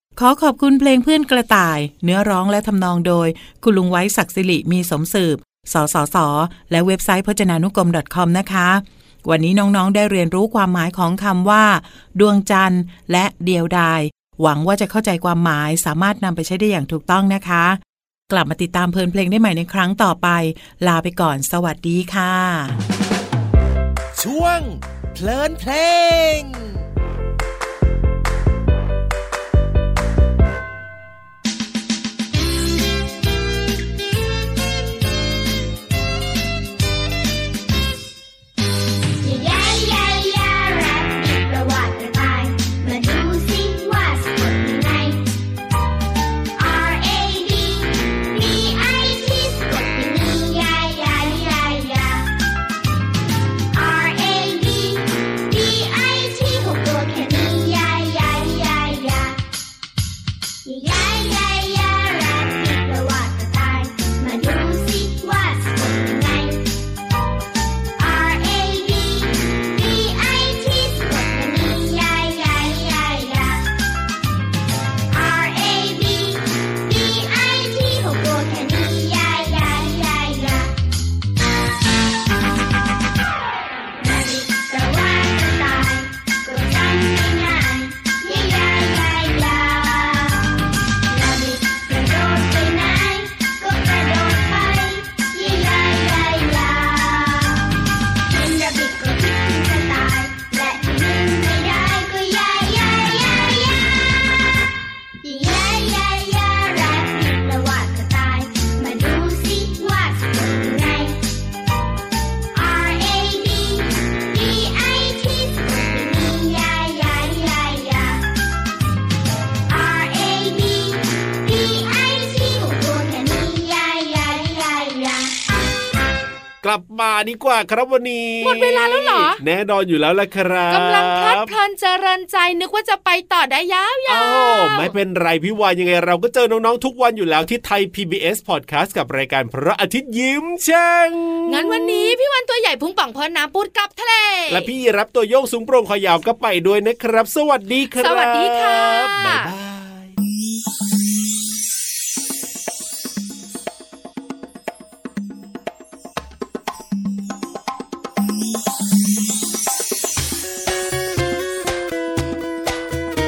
ขอขอบคุณเพลงเพื่อนกระต่าย เนื้อร้องและทำนองโดย คุณลุงไว้ศักดิ์สิริมีสมสืบ สสส และเว็บไซต์พจนานุกรม .com นะคะ วันนี้น้องๆ ได้เรียนรู้ความหมายของคำว่า ดวงจันทร์ และเดียวดาย หวังว่าจะเข้าใจความหมายสามารถนำไปใช้ได้อย่างถูกต้องนะคะ กลับมาติดตามเพลินเพลงได้ใหม่ในครั้งต่อไป ลาไปก่อน สวัสดีค่ะ ช่วงเพลินเพลง ยาๆยาๆยาแรปปิดประวัติกระต่าย มาดูสิว่าสะกดยังไง R A B B I T สะกดอย่างนี้ยาๆยาๆยาๆยา R A B B I T หกตัวแค่นี้ยาๆยาๆยาๆยา ยาๆยาๆยาแรปปิดประวัติกระต่าย มาดูสิว่าสะกดยังไง R A B B I T สะกดอย่างนี้ยายายายา R A B B I T หกตัวแค่นี้ยายายายานาฬิกาว่างกระต่ายก็จำง่ายๆยายายา นาฬิกกระโดดไปไหนก็กระโดดไปยิ่งยายยายยาเห็นระเบิดก็คิดถึงกระต่าย และที่ลืมไม่ได้ก็ยายยายยายยายิ่งยายยายยาแรปปิดประวัติกระต่าย มาดูสิว่าสะกดยังไง R A B B I T สะกดเป็นยิ่งยายยายยายยา R A B B I T หกตัวแค่นี้ยายายายา กลับมาดีกว่าครับวันนี้ หมดเวลาแล้วเหรอ แน่นอนอยู่แล้วละครับ กำลังเพลิดเพลินเจริญใจนึกว่าจะไปต่อได้ยาวๆ อ้าวไม่เป็นไรพี่วานยังไงเราก็เจอน้องๆทุกวันอยู่แล้วที่ไทย PBS Podcast กับรายการพระอาทิตย์ยิ้มแช่าง งั้นวันนี้พี่วันตัวใหญ่พุงป่องพอน้ำปูดกลับทะเล และพี่รับตัวโยงสูงโปร่งคอยาวก็ไปด้วยนะครับ สวัสดีครับ สวัสดีค่ะ บ๊ายบาย